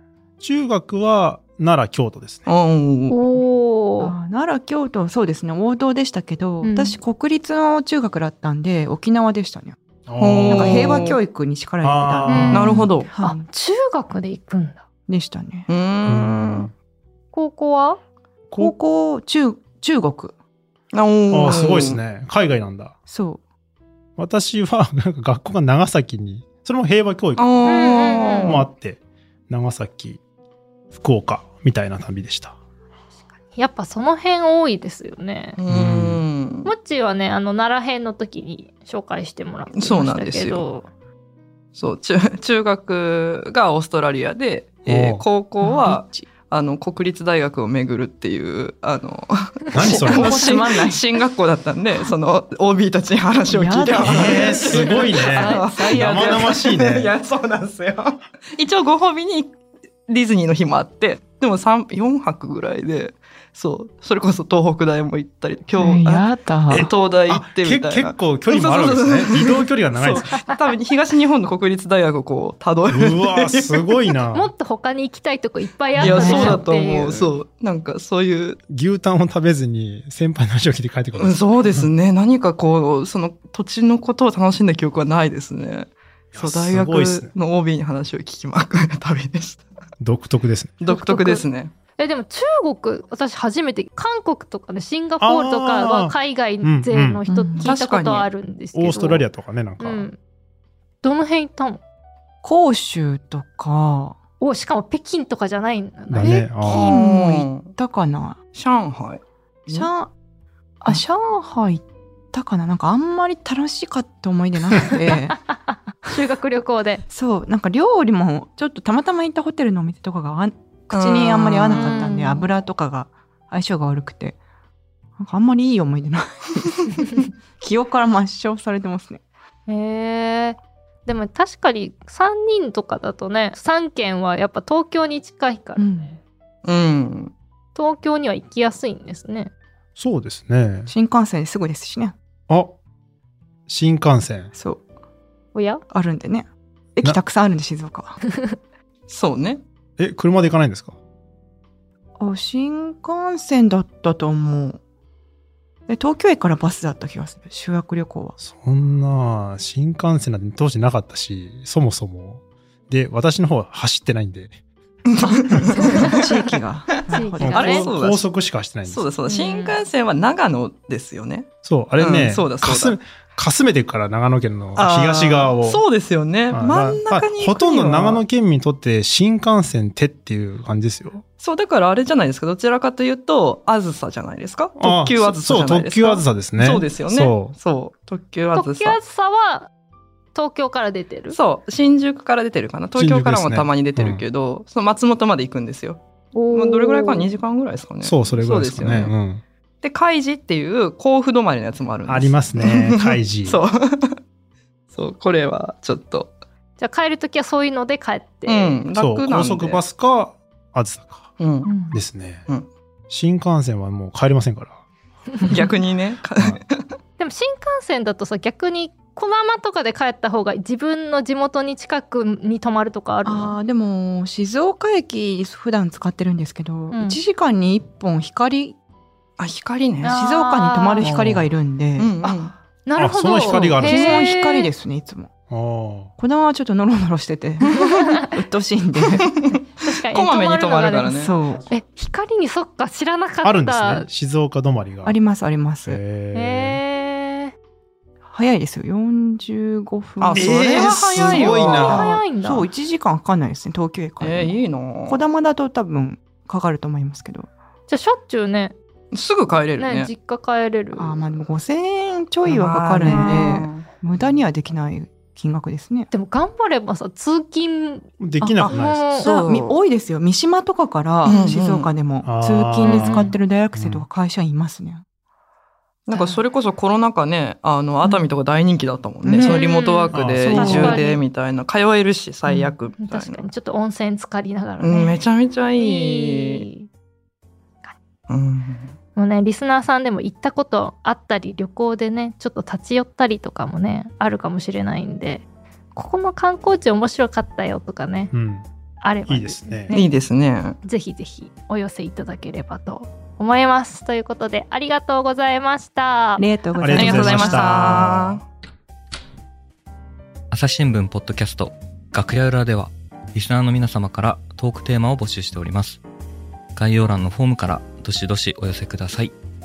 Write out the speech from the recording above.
中学は奈良、京都ですね。あーおお。あ奈良京都そうですね王道でしたけど、うん私国立の中学だったんで沖縄でしたねーなんか平お和ー教育に力入れてあーたなるほどあは、中学で行くんだ。いでしたねううーんん高校は高こ校中中国あーあーすごいですね。海外なんだ。そ私はなんか学校が長崎に、それも平和教育あもうんーうんうんあって、長崎、福岡みたいな旅でした。やっぱその辺多いですよね。うんもっちーはね、あの奈良編の時に紹介してもらってまそうなしんたですけどよ。そう中中学がオーストラリアで、えーおー高う校はリッチあの国立大学を巡るっていうあの何 それあのつまんない進学校だったんでその OB たちに話を聞いてやだえー、す ごいね。あの最悪生々しいね いやそうなんですよ一応ご褒美にディズニーの日もあってでも三4泊ぐらいでそうそれこそ東北大も行ったり今日、あやだ東大行あってけみたい結な構距離もあるんですねそうそうそう移動距離が長いですね多分東日本の国立大学をこうたどるっていううわすごいなもっと他に行きたいとこいっぱいあっいたやでしそうょだってという。思うそうなんかそういう、牛タンを食べずに先輩の話を聞いて帰ってくるうんそうですね何かこうその土地のことを楽しんだ記憶はないですねそやう大す学ごいっすねの OB に話を聞きまくる旅でした 独特ですね独特ですねえでも中国私初めて韓国とかねシンガポールとかは海外勢の人あーうんうん聞いたことあるんですけど、オーストラリアアとかねなんか、うん、どの辺行ったの甲州とかおしかも北京とかじゃないんだだねね北あ京も行ったかな上海上あ上海行ったかななんかあんまり楽しかった思い出なくて修学旅行でそうなんか料理もちょっとたまたま行ったホテルのお店とかがあん口にあんまり合わなかったんでうん油とかが相性が悪くてなんかあんまりいい思い出 ない記憶から抹消されてますねへえでも確かに3人とかだとね3県はやっぱ東京に近いからね、うん東京には行きやすいんですねそうですね新幹線すぐですしねあ新幹線そうおやあるんでね駅たくさんあるんで静岡はそうねえ車で行かないんですかあ新幹線だったと思うで東京駅からバスだった気がする修学旅行はそんな新幹線なんて当時なかったしそもそもで私の方は走ってないんで地域が。なるほど地域があれもうそうだ高速しかしてないんですそうだそううんだ新幹線は長野ですよねそうあれね、うんそうだそうだかすめかすめていくから長野県の東側をあーそうですよねは真いまあん中まにあほとんど長野県県民にとって新幹線手っていう感じですよ。そうだからあれじゃないですかどちらかというとあずさじゃないですか特急あずさそじう、ゃない特です急かあずさですね。そうですよねそそう特急あず特急あさずさは東京から出てるそう新宿から出てるかな東京から新宿もですねたまに出てるけど、その松本まで行くんですよ、おまあ、ーどれぐらいか2時間ぐらいですかう、ねそう、それぐらいですかそうね。よで海事っていう甲府止まりのやつもあるんうですん、ありますね、 開示。そうそうこれはちょっとじゃあ帰る時はそういうので帰って、うんそう楽なんで高速バスか、あずさか。うんですね、うん新幹線はもう帰れませんから。逆に ねかはいでも新幹線だとさ逆に小浜とかで帰った方が自分の地元に近くに泊まるとかあるのあーでも静岡駅普段使ってるんですけど、ん1時間に1本光静あ光ねあ岡に泊まる光がいるんで、うんうんあなるほどあその光があるん基ですね本光ですすねいつもあーこだはちょっとノロノロしてて鬱陶しいんで確かにこまめに泊まるからねそうえ光にそっか知らなかったあるんですね。静岡止まりが。ありますありますへへえ早いですよ45分あそれは早いわえーすごいな早いんだそう1時間かかんないですね東京駅から、えー、いいな小玉だと多分かかると思いますけどじゃあしょっちゅうねすぐ帰れるねね実家帰れるあーまあでも5000円ちょいはかかるんで、まあね無駄にはできない金額ですね。でも頑張ればさ通勤ーできなくないです。もそうみ多いですよ三島とかかうんうらん静岡でもあー通勤で使ってる大学生とか会社員いますね。なんかそれこそコロナ禍ね、あの、熱海とか大人気だったもんね。うんそのリモートワークで、うん移あそう住で、みたいな。通えるし、最悪、みたい確かな。にちょっと温泉浸かりながらうね、ん、めちゃめちゃいい。いいうん。もうねリスナーさんでも行ったことあったり旅行でねちょっと立ち寄ったりとかもねあるかもしれないんでここの観光地面白かったよとかねうん、あれば、いいですね。いいですね。ぜひぜひお寄せいただければと思いますということでありがとうございましたありがとうござあいりますがとうございましたありがとうございました。朝日新聞ポッドキャスト楽屋裏ではリスナーの皆様からトークテーマを募集しております概要欄のフォームからどしどしお寄せください